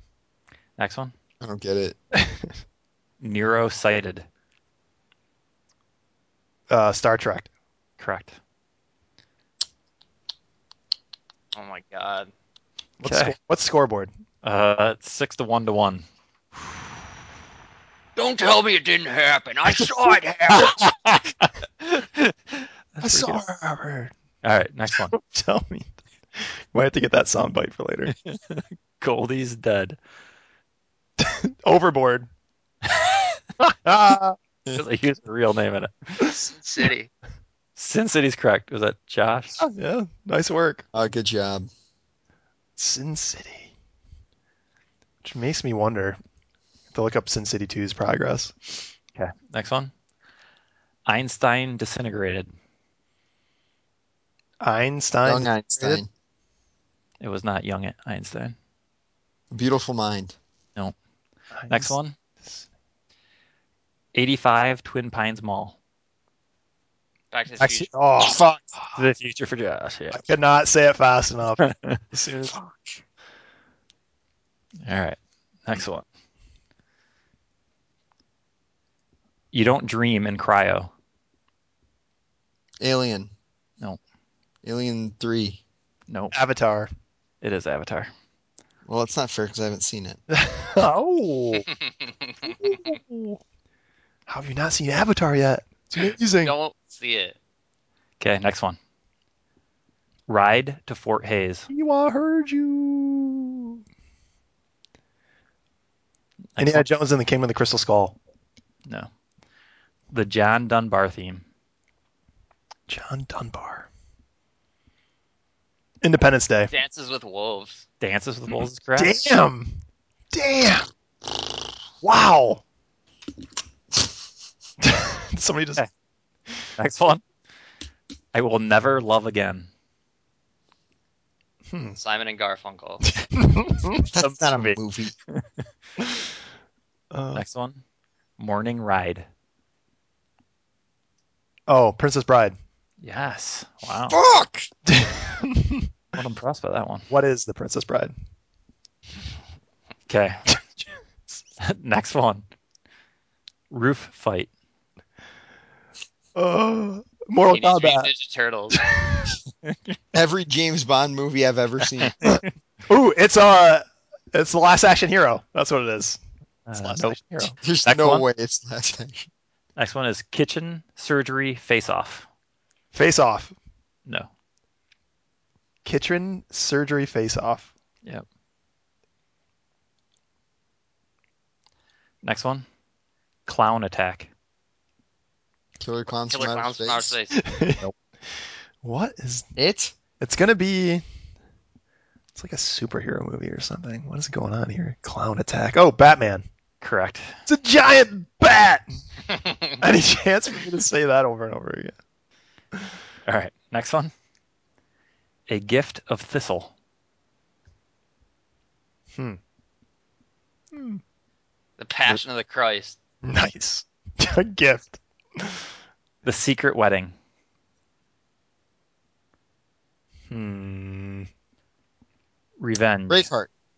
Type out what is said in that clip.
Next one. I don't get it. Neurosighted. Uh, Star Trek. Correct. Oh my god. What's, Okay. sco- what's scoreboard? Uh, six to one to one. Don't tell me it didn't happen. I saw it happen. I saw her. All right, next one. Tell me. Might have to get that soundbite for later. Goldie's dead. Overboard. Ah, Because I used the real name in it. City. Sin City's correct. Was that Josh? yeah, nice work. Oh, good job. Sin City. Which makes me wonder to look up Sin City 2's progress. Okay, next one. Einstein disintegrated. Einstein. Young Einstein. It was not young Einstein. Beautiful mind. Next one. 85 Twin Pines Mall. Back to the Actually, future. oh, Fuck. To the future for Josh. Yeah. I could not say it fast enough. As soon as- All right. Next one. You don't dream in cryo. Alien. No. Alien 3. Nope. Avatar. It is Avatar. Well, it's not fair because I haven't seen it. oh. How have you not seen Avatar yet? It's amazing. Don't see it. Okay, next one. Ride to Fort Hayes. You all heard you. Next Indiana one. Jones and the Kingdom of the Crystal Skull. No. The John Dunbar theme. John Dunbar. Independence Day. Dances with wolves. Dances with Wolves is correct. Damn. Damn. Wow. Somebody just. Next one. I will never love again. Hmm. Simon and Garfunkel. That's not a movie. movie. Uh, Next one. Morning Ride. oh, Princess Bride. Yes. Wow. Fuck. I'm impressed by that one. What is the Princess Bride? Okay. Next one. Roof fight. Uh, Mortal Teenage Mutant Kombat. Ninja Turtles. Every James Bond movie I've ever seen. Ooh, it's uh, it's the Last Action Hero. That's what it is. Uh, Last nope. Action Hero. There's Next no one. way it's last action. Next one is kitchen surgery face off. Face Off. No. Kitchen Surgery Face Off. Yep. Next one. Clown attack. Killer Clowns Killer from Outer clowns Space. from outer space. What is? It? It's gonna be. It's like a superhero movie or something. What is going on here? Clown Attack. Oh, Batman. Correct. It's a giant bat. Any chance for me to say that over and over again? All right. Next one. A gift of thistle. The Passion of the Christ. Nice. a gift. The secret wedding. Hmm. Revenge. Braveheart.